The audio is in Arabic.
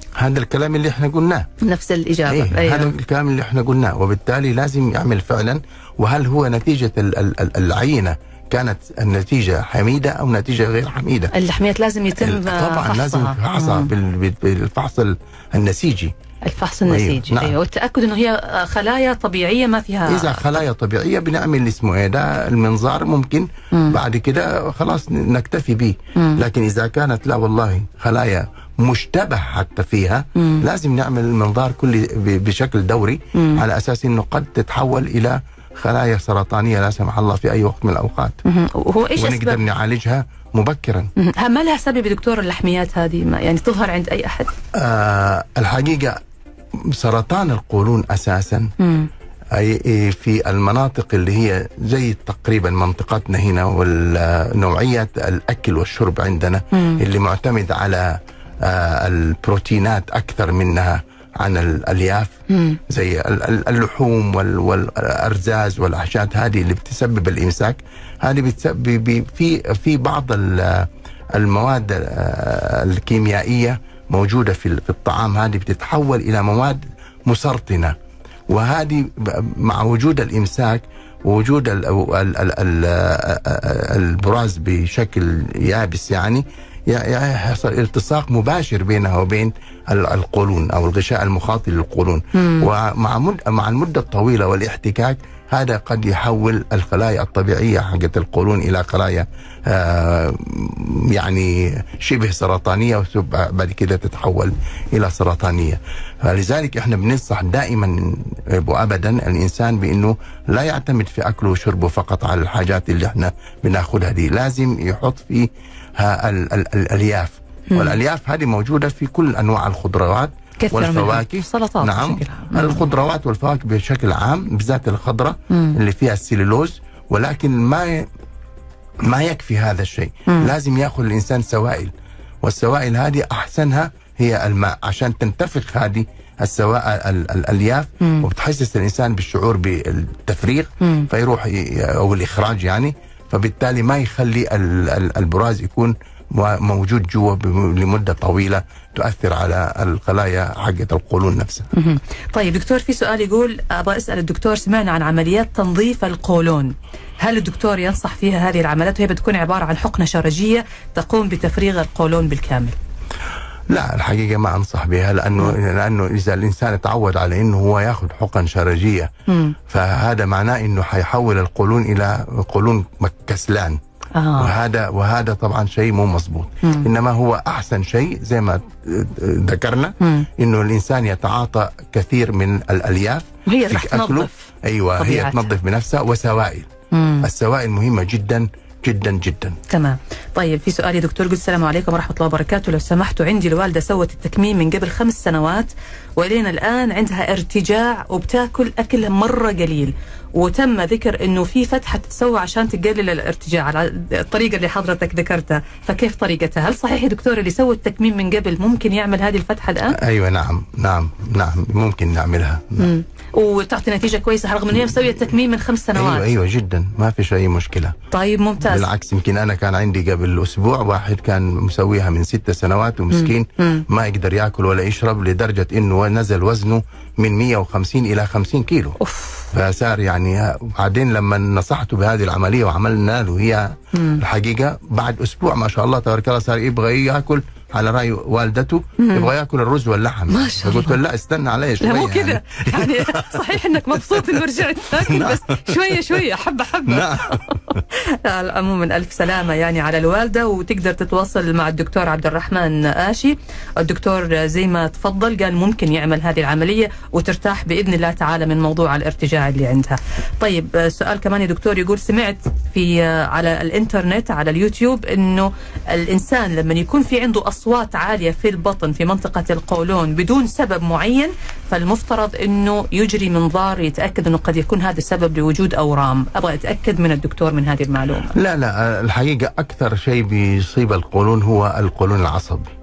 هذا الكلام اللي احنا قلناه نفس الإجابة أيوة. إيه؟ هذا الكلام اللي احنا قلناه وبالتالي لازم يعمل فعلا وهل هو نتيجه ال- ال- ال- العينه كانت النتيجه حميده او نتيجه غير حميده اللحميات لازم يتم طبعا فحصها. إيه، لازم فحصها مم. بال- بال- بالفحص ال- النسيجي الفحص النسيجي أيوه، نعم. أيوه. والتأكد أنه هي آه، خلايا طبيعية ما فيها اذا خلايا طبيعيه بنعمل اسمه ايه ده المنظار ممكن مم. بعد كده خلاص ن- نكتفي به مم. لكن اذا كانت لا والله خلايا مشتبه حتى فيها مم. لازم نعمل المنظار كل ب- بشكل دوري مم. على اساس انه قد تتحول الى خلايا سرطانيه لا سمح الله في اي وقت من الاوقات مهم. هو إيش ونقدر أسباب نعالجها مبكرا مهم. ها، ما لها سبب يا دكتور اللحميات هذه ما يعني تظهر عند أي أحد آه الحقيقه سرطان القولون اساسا مم. أي إيه، في المناطق اللي هي زي تقريبا منطقتنا هنا والنوعية الأكل والشرب عندنا مم. اللي معتمد على آه، البروتينات أكثر منها عن ال- الألياف مم. زي ال- ال- اللحوم وال- والأرزاز والأحشاد هذه اللي بتسبب الإمساك هذه بتسبب في في بعض ال- المواد آه، الكيميائية موجودة في ال- في الطعام هذه بتتحول إلى مواد مسرطنة وهذه ب- مع وجود الامساك ووجود ال- ال- ال- ال- آه، البراز بشكل يابس يعني يع- يع- يحصل التصاق مباشر بينها وبين ال- القولون او الغشاء المخاطي للقولون ومع مد- مع المده الطويله والاحتكاك هذا قد يحول الخلايا الطبيعيه حقت القولون الى خلايا آه، يعني شبه سرطانيه وتبقى بعد كده تتحول الى سرطانيه فلذلك احنا بننصح دائما وابدا الانسان بانه لا يعتمد في اكله وشربه فقط على الحاجات اللي احنا بناخذها دي لازم يحط فيها ال- ال- ال- الالياف والالياف هذه موجوده في كل انواع الخضروات كثر منها. والفواكه سلطات نعم بشكل عام. مم. الخضروات والفواكه بشكل عام بالذات الخضراء اللي فيها السليلوز ولكن ما ما يكفي هذا الشيء مم. لازم ياخذ الانسان سوائل والسوائل هذه احسنها هي الماء عشان تنتفخ هذه السوائل ال- ال- الالياف مم. وبتحسس الانسان بالشعور بالتفريغ مم. فيروح ي- او الاخراج يعني فبالتالي ما يخلي ال- ال- البراز يكون مو- موجود جوا بم- لمده طويله تؤثر على الخلايا حقت القولون نفسها مهم. طيب دكتور في سؤال يقول ابغى اسال الدكتور سمعنا عن عمليات تنظيف القولون هل الدكتور ينصح فيها هذه العمليات وهي بتكون عباره عن حقنه شرجيه تقوم بتفريغ القولون بالكامل لا الحقيقه ما انصح بها لانه نعم. لانه اذا الانسان تعود على انه هو ياخذ حقن شرجيه مم. فهذا معناه انه حيحول القولون الى قولون كسلان اه وهذا وهذا طبعا شيء مو مزبوط مم. انما هو احسن شيء زي ما ذكرنا مم. انه الانسان يتعاطى كثير من الالياف وهي في راح أكله. تنظف ايوه طبيعتها. هي تنظف بنفسها وسوائل مم. السوائل مهمه جدا جدا جدا تمام طيب في سؤال يا دكتور قلت السلام عليكم ورحمه الله وبركاته لو سمحتوا عندي الوالده سوت التكميم من قبل خمس سنوات والين الان عندها ارتجاع وبتاكل اكل مره قليل وتم ذكر انه في فتحه تسوى عشان تقلل الارتجاع على الطريقه اللي حضرتك ذكرتها فكيف طريقتها هل صحيح يا دكتور اللي سوى التكميم من قبل ممكن يعمل هذه الفتحه الان ايوه نعم نعم نعم ممكن نعملها نعم. مم. وتعطي نتيجه كويسه رغم انه هي مسويه التكميم من خمس سنوات ايوه ايوه جدا ما في شيء مشكله طيب ممتاز بالعكس يمكن انا كان عندي قبل اسبوع واحد كان مسويها من ست سنوات ومسكين مم. ما يقدر ياكل ولا يشرب لدرجه انه نزل وزنه من 150 الى 50 كيلو اوف فصار يعني بعدين لما نصحته بهذه العمليه وعملنا له هي الحقيقه بعد اسبوع ما شاء الله تبارك الله صار يبغى ياكل على راي والدته يبغى ياكل الرز واللحم ما شاء فقلت له الله. لا استنى علي شويه لا مو كذا يعني. يعني صحيح انك مبسوط انه رجعت لكن بس شويه شويه حبه حبه نعم عموما الف سلامه يعني على الوالده وتقدر تتواصل مع الدكتور عبد الرحمن اشي الدكتور زي ما تفضل قال ممكن يعمل هذه العمليه وترتاح باذن الله تعالى من موضوع الارتجاع اللي عندها طيب آه، سؤال كمان يا دكتور يقول سمعت في آه، على الانترنت على اليوتيوب انه الانسان لما يكون في عنده اصوات عاليه في البطن في منطقه القولون بدون سبب معين فالمفترض انه يجري منظار يتاكد انه قد يكون هذا السبب لوجود اورام ابغى اتاكد من الدكتور من هذه المعلومه لا لا الحقيقه اكثر شيء بيصيب القولون هو القولون العصبي